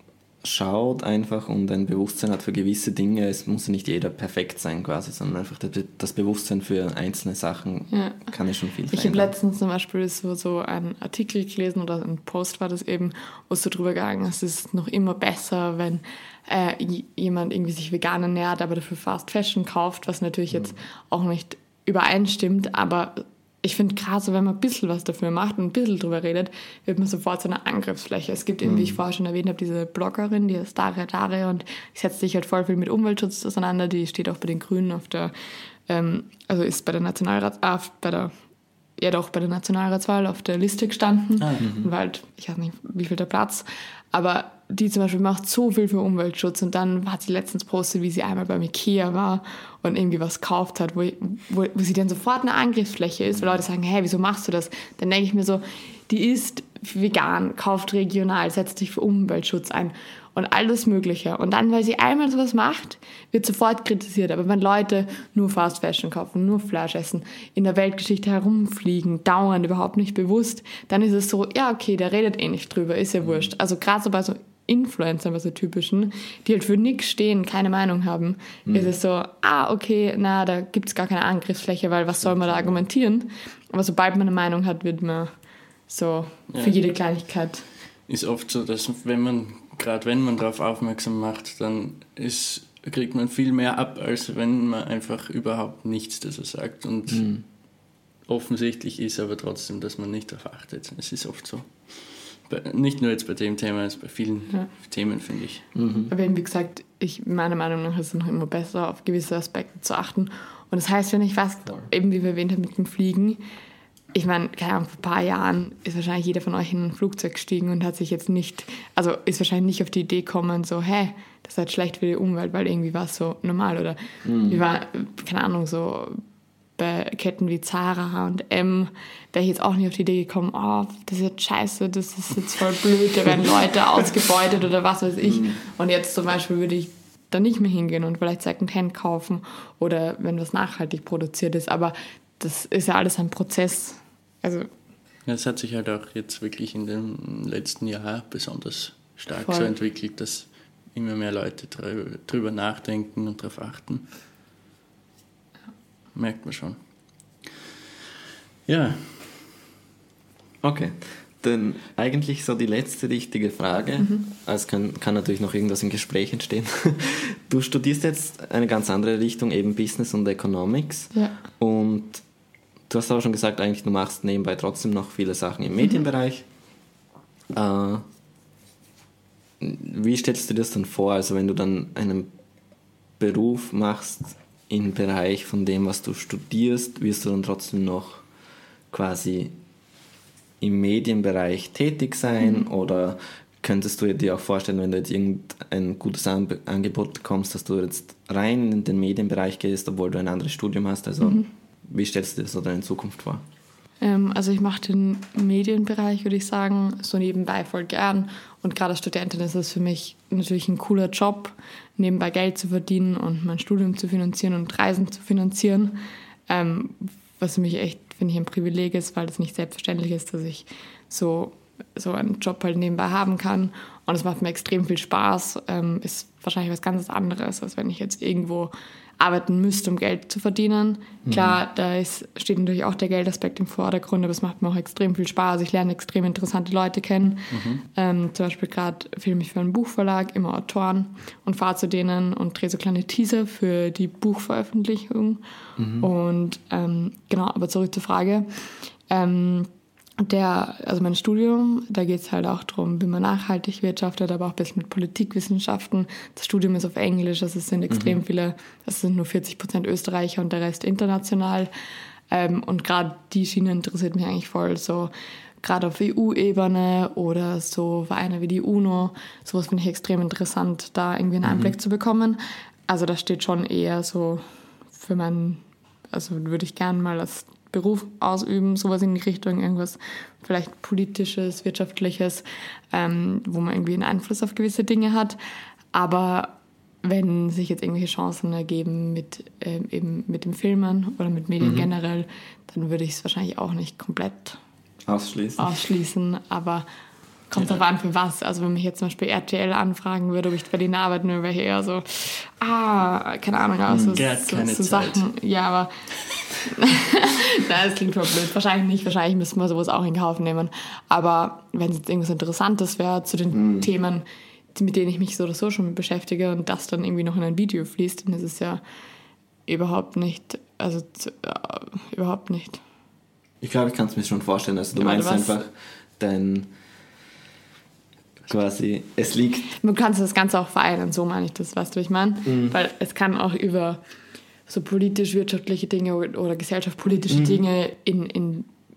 schaut einfach und ein Bewusstsein hat für gewisse Dinge. Es muss ja nicht jeder perfekt sein quasi, sondern einfach das Be- das Bewusstsein für einzelne Sachen Ja. kann ja schon viel Ich habe verändern. letztens zum Beispiel so, so einen Artikel gelesen oder ein Post war das eben, wo es so drüber gegangen ist, es ist noch immer besser, wenn äh, jemand irgendwie sich vegan ernährt, aber dafür Fast Fashion kauft, was natürlich jetzt auch nicht übereinstimmt, aber ich finde gerade so, wenn man ein bisschen was dafür macht und ein bisschen drüber redet, wird man sofort so eine Angriffsfläche. Es gibt eben, wie ich vorher schon erwähnt habe, diese Bloggerin, die ist Daria Daria und die setzt sich halt voll viel mit Umweltschutz auseinander, die steht auch bei den Grünen auf der, ähm, also ist bei der Nationalrats, ah, bei der ja doch bei der Nationalratswahl auf der Liste gestanden. Und war halt, ich weiß nicht, wie viel der Platz, aber die zum Beispiel macht so viel für Umweltschutz und dann hat sie letztens postet, wie sie einmal beim Ikea war und irgendwie was gekauft hat, wo, wo, wo sie dann sofort eine Angriffsfläche ist, weil Leute sagen, hey, wieso machst du das? Dann denke ich mir so, die ist vegan, kauft regional, setzt sich für Umweltschutz ein und alles Mögliche. Und dann, weil sie einmal sowas macht, wird sofort kritisiert. Aber wenn Leute nur Fast Fashion kaufen, nur Fleisch essen, in der Weltgeschichte herumfliegen, dauernd überhaupt nicht bewusst, dann ist es so, ja, okay, der redet eh nicht drüber, ist ja wurscht. Also gerade so bei so Influencern, so typischen, die halt für nichts stehen, keine Meinung haben, mhm. ist es so, ah, okay, na, da gibt es gar keine Angriffsfläche, weil was soll man da argumentieren? Aber sobald man eine Meinung hat, wird man so für ja. jede Kleinigkeit. Ist oft so, dass wenn man gerade wenn man darauf aufmerksam macht, dann ist, kriegt man viel mehr ab, als wenn man einfach überhaupt nichts dazu sagt. Und mhm. offensichtlich ist aber trotzdem, dass man nicht darauf achtet. Es ist oft so. Nicht nur jetzt bei dem Thema, es bei vielen ja. Themen, finde ich. Mhm. Aber eben, wie gesagt, ich, meiner Meinung nach ist es noch immer besser, auf gewisse Aspekte zu achten. Und das heißt, wenn ich was, eben wie wir erwähnt haben mit dem Fliegen, ich meine, keine Ahnung, vor ein paar Jahren ist wahrscheinlich jeder von euch in ein Flugzeug gestiegen und hat sich jetzt nicht, also ist wahrscheinlich nicht auf die Idee gekommen, so, hä, das ist halt schlecht für die Umwelt, weil irgendwie war es so normal oder mhm. wie war, keine Ahnung, so bei Ketten wie Zara und M wäre ich jetzt auch nicht auf die Idee gekommen, oh, das ist jetzt scheiße, das ist jetzt voll blöd, da werden Leute ausgebeutet oder was weiß ich. Mhm. Und jetzt zum Beispiel würde ich da nicht mehr hingehen und vielleicht Secondhand kaufen oder wenn was nachhaltig produziert ist. Aber das ist ja alles ein Prozess also es hat sich halt auch jetzt wirklich in dem letzten Jahr besonders stark voll. so entwickelt, dass immer mehr Leute drüber nachdenken und darauf achten. Merkt man schon. Ja. Okay. Dann eigentlich so die letzte richtige Frage. Mhm. Also es kann, kann natürlich noch irgendwas im Gespräch entstehen. Du studierst jetzt eine ganz andere Richtung, eben Business und Economics. Ja. Und Du hast aber schon gesagt, eigentlich du machst nebenbei trotzdem noch viele Sachen im Medienbereich. Mhm. Äh, wie stellst du dir das dann vor? Also wenn du dann einen Beruf machst im Bereich von dem, was du studierst, wirst du dann trotzdem noch quasi im Medienbereich tätig sein mhm. oder könntest du dir auch vorstellen, wenn du jetzt irgendein gutes Angebot bekommst, dass du jetzt rein in den Medienbereich gehst, obwohl du ein anderes Studium hast? Also mhm. Wie stellst du dir das so deine Zukunft vor? Ähm, also ich mache den Medienbereich, würde ich sagen, so nebenbei voll gern. Und gerade als Studentin ist es für mich natürlich ein cooler Job, nebenbei Geld zu verdienen und mein Studium zu finanzieren und Reisen zu finanzieren. Ähm, was für mich echt, finde ich, ein Privileg ist, weil es nicht selbstverständlich ist, dass ich so, so einen Job halt nebenbei haben kann. Und es macht mir extrem viel Spaß. Ähm, ist wahrscheinlich was ganz anderes, als wenn ich jetzt irgendwo arbeiten müsste, um Geld zu verdienen. Klar, mhm. da ist, steht natürlich auch der Geldaspekt im Vordergrund, aber es macht mir auch extrem viel Spaß. Ich lerne extrem interessante Leute kennen. Mhm. Ähm, zum Beispiel gerade filme ich für einen Buchverlag, immer Autoren und fahre zu denen und drehe so kleine Teaser für die Buchveröffentlichung. Mhm. Und ähm, genau, aber zurück zur Frage. Ähm, der, also mein Studium, da geht es halt auch darum, wie man nachhaltig wirtschaftet, aber auch ein bisschen mit Politikwissenschaften. Das Studium ist auf Englisch, also es sind extrem mhm. viele, es sind nur 40 Prozent Österreicher und der Rest international. Ähm, und gerade die Schiene interessiert mich eigentlich voll, so gerade auf EU-Ebene oder so Vereine wie die UNO. Sowas finde ich extrem interessant, da irgendwie einen Einblick mhm. zu bekommen. Also das steht schon eher so für meinen, also würde ich gerne mal als Beruf ausüben, sowas in die Richtung, irgendwas vielleicht politisches, wirtschaftliches, ähm, wo man irgendwie einen Einfluss auf gewisse Dinge hat. Aber wenn sich jetzt irgendwelche Chancen ergeben mit äh, eben mit dem Filmen oder mit Medien mhm. generell, dann würde ich es wahrscheinlich auch nicht komplett ausschließen. ausschließen. Aber Kommt ja. drauf an, für was. Also, wenn mich jetzt zum Beispiel RTL anfragen würde, ob ich bei denen arbeiten würde, wäre ich eher so, ah, keine Ahnung, also so, so, so Sachen. Ja, aber. Nein, das klingt voll blöd. Wahrscheinlich nicht. Wahrscheinlich müssten wir sowas auch in Kauf nehmen. Aber wenn es jetzt irgendwas Interessantes wäre zu den mhm. Themen, mit denen ich mich so oder so schon beschäftige und das dann irgendwie noch in ein Video fließt, dann ist es ja überhaupt nicht, also äh, überhaupt nicht. Ich glaube, ich kann es mir schon vorstellen. Also du ja, meinst einfach, dein quasi, es liegt. Du kannst das Ganze auch vereinen, so meine ich das, weißt du, ich meine? Mhm. Weil es kann auch über so politisch-wirtschaftliche Dinge oder gesellschaftspolitische mhm. Dinge in, in